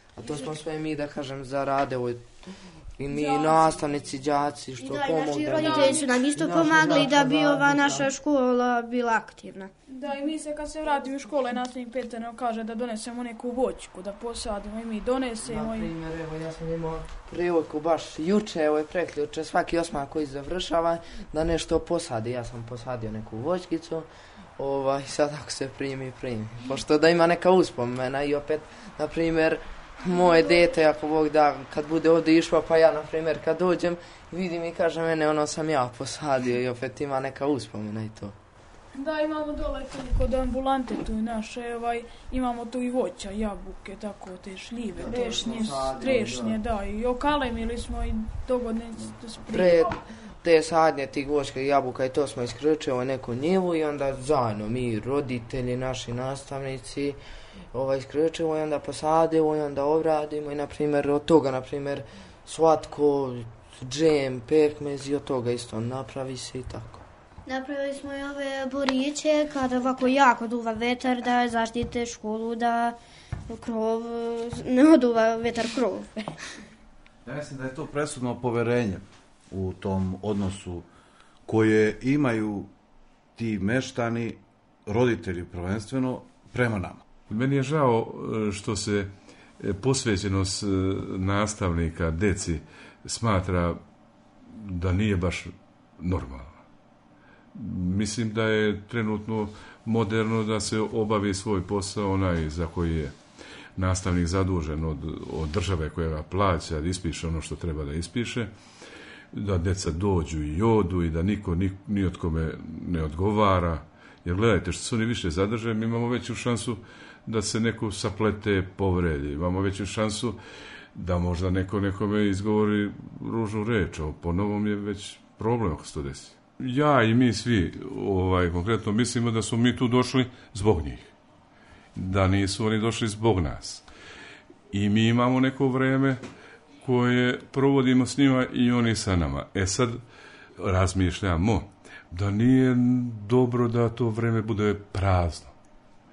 A to smo sve mi, da kažem, zaradili i mi nastavnici, đaci, što I da, i roditelji su nam isto Naši pomagali da bi ova radnika. naša škola bila aktivna. Da, i mi se kad se vrati u škole, nastavnik Petar nam kaže da donesemo neku voćku, da posadimo i mi donesemo. Na i... primjer, evo, ja sam imao priliku baš juče, evo je preključe, svaki osmak koji završava, da nešto posadi. Ja sam posadio neku voćkicu, ovaj, sad ako se primi, primi. Pošto da ima neka uspomena i opet, na primjer, moje dete, ako Bog da, kad bude ovdje išlo, pa ja, na primjer, kad dođem, vidim i kaže mene, ono sam ja posadio i opet ima neka uspomena i to. Da, imamo dole kod ambulante tu i naše, ovaj, imamo tu i voća, jabuke, tako, te šljive, tešnje, Sadimo, trešnje, da, i okalemili smo i dogodne s- Pre te sadnje tih voćka i jabuka i to smo iskrčili neku njivu i onda zajedno mi roditelji, naši nastavnici, ovaj iskrčimo i onda posadimo i onda obradimo i na primjer od toga na primjer slatko, džem, pekmez i od toga isto napravi se i tako. Napravili smo i ove boriće kada ovako jako duva vetar da zaštite školu da krov, ne oduva vetar krov. Ja mislim da je to presudno poverenje u tom odnosu koje imaju ti meštani, roditelji prvenstveno, prema nama. Meni je žao e, što se e, posvećenost e, nastavnika deci smatra da nije baš normalna. Mislim da je trenutno moderno da se obavi svoj posao onaj za koji je nastavnik zadužen od, od države koja ga plaća, da ispiše ono što treba da ispiše, da deca dođu i odu i da niko ni, ni od kome ne odgovara. Jer gledajte, što se oni više zadrže, mi imamo veću šansu da se neko saplete povredi. Imamo veću šansu da možda neko nekome izgovori ružnu reč. Ovo po novom je već problem ako se to desi. Ja i mi svi ovaj, konkretno mislimo da smo mi tu došli zbog njih. Da nisu oni došli zbog nas. I mi imamo neko vreme koje provodimo s njima i oni sa nama. E sad razmišljamo da nije dobro da to vreme bude prazno.